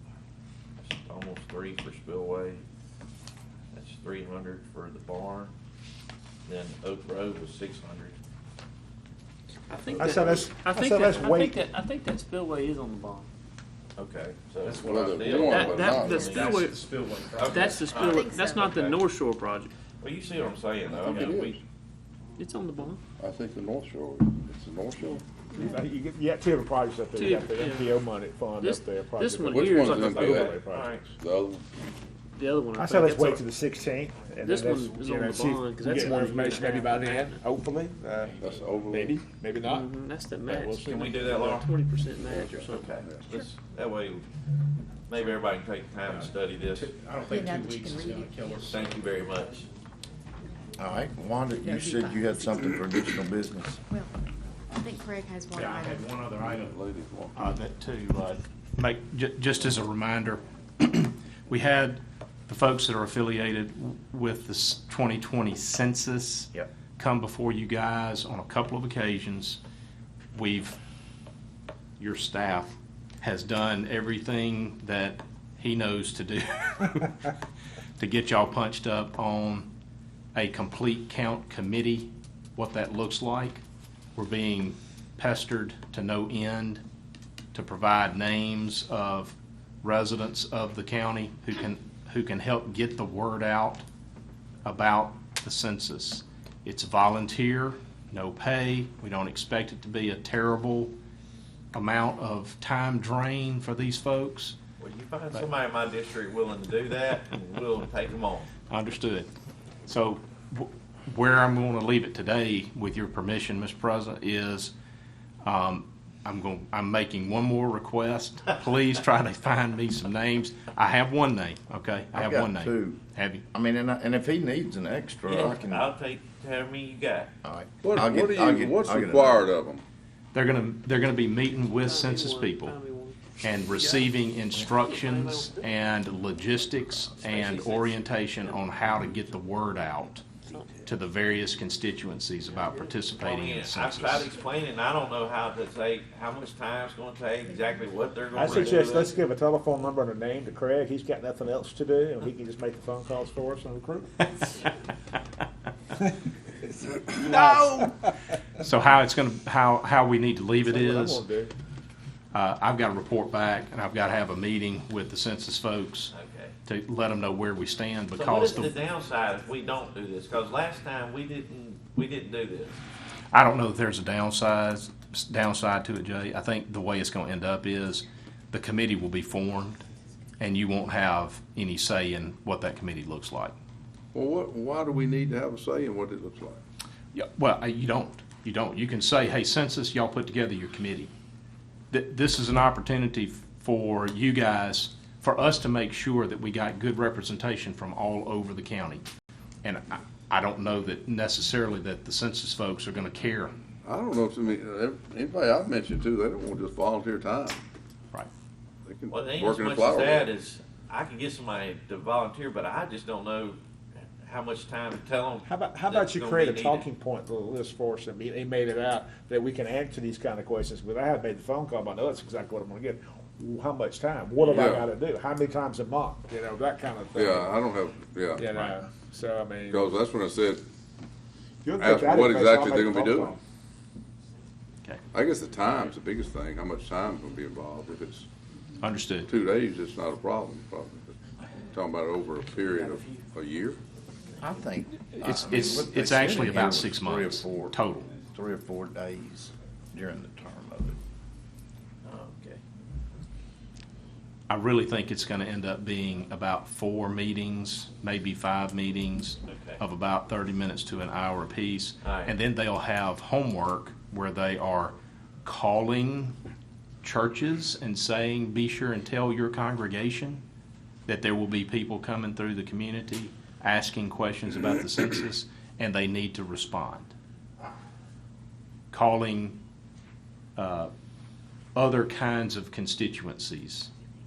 That's almost three for Spillway. That's three hundred for the barn. Then Oak Road was six hundred. I think I that- said that's- I I said think that, I that's think weight. that, I think that spillway is on the bond. Okay, so. That's what I Well, was the- doing, that- but That, that, not- the I mean, spillway, That's the spillway. Okay. that's the All right. spillway, that's not the Okay. North Shore project. Well, you see what I'm saying, though. I I think mean, it we- It's on the bond. I think the North Shore, it's the North Shore. You- Uh, You get, you got two different projects up there, you got the Two, yeah. MPO money fund This- up there. this project. one Which Here's one's like a in Okay, Fayette? all right. The other one? The other one, I I said think. let's it's wait on- till the sixteenth. and This then one that's- is you on know, the see if bond, we 'cause can that's get what more we information have maybe by right then, now. hopefully, uh, That's the overlay. maybe, maybe not. Mhm, That's the we'll match. see. Can we do that, Laura? Twenty percent match or something. Okay, let's, that way, maybe everybody can take time and study this. I don't Yeah, think now two that you weeks can is read gonna it. kill us. Thank you very much. All right, Wanda, No, you he said fine. you had something for additional business. Well, I think Craig has one Yeah, I item. had one other item. Ladies one. uh, that to uh, make, ju- just as a reminder, we had the folks that are affiliated w- with this 2020 census Yep. come before you guys on a couple of occasions. We've, your staff has done everything that he knows to do to get y'all punched up on a complete count committee, what that looks like. We're being pestered to no end to provide names of residents of the county who can, who can help get the word out about the census. It's volunteer, no pay. We don't expect it to be a terrible amount of time drain for these folks. Well, you find somebody in my district willing to do that, and we'll take them on. Understood. So wh- where I'm going to leave it today, with your permission, Mr. President, is um, I'm going, I'm making one more request. Please try to find me some names. I have one name, okay? I I've have got one name. two. Have you? I mean, and, I- and if he needs an extra, I can, all I'll take, how many you got? right. What, I'll get- what do I'll you, get- what's I'll get a- required of them? They're going to, they're going to be meeting with census Find me one, people find me one. and receiving instructions and logistics and orientation on how to get the word out to the various constituencies about participating in the I census. tried explaining, I don't know how to say, how much time it's gonna take, exactly what they're I gonna do. suggest let's give a telephone number and a name to Craig, he's got nothing else to do, and he can just make the phone calls for us and recruit. So how it's gonna, how, how we need to leave it That's what I'm is, gonna do. uh, I've gotta report back and I've gotta have a meeting with the census folks Okay. to let them know where we stand So what because is the the, downside if we don't do this? Cause last time we didn't, we didn't do this. I don't know if there's a downside, downside to it, Jay. I think the way it's gonna end up is the committee will be formed and you won't have any say in what that committee looks like. Well, what, why do we need to have a say in what it looks like? Yeah, well, uh, you don't, you don't. You can say, hey, census, y'all put together your committee. Th- this is an opportunity f- for you guys, for us to make sure that we got good representation from all over the county. And I, I don't know that necessarily that the census folks are gonna care. I don't know if, any- uh, anybody I've mentioned to, they don't want just volunteer time. Right. They can Well, it ain't work as in a much flower. as that bed. is, I can get somebody to volunteer, but I just don't know how much time to tell them. How about, how about you create a talking point little list for us and be, they made it out that we can answer these kind of questions, but I have made the phone call, but I know that's exactly what I'm gonna get. How much time? What have I Yeah. gotta do? How many times a month? You know, that kind of thing. Yeah, I don't have, yeah, You know, so I mean. because that's when I said, you'll get ask that what information, exactly I'll they're make gonna be the phone doing. call. I guess the time's the biggest thing, how much time's gonna be involved. If it's Understood. two days, it's not a problem, probably. But Talking about over a period of a year? I think. It's, I mean, it's, what they it's said actually in about here six was three or months four- total. Three or four days during the term of it. Okay. I really think it's gonna end up being about four meetings, maybe five meetings Okay. of about thirty minutes to an hour apiece. Alright. And then they'll have homework where they are calling churches and saying, be sure and tell your congregation that there will be people coming through the community asking questions about the census, and they need to respond. Calling, uh, other kinds of constituencies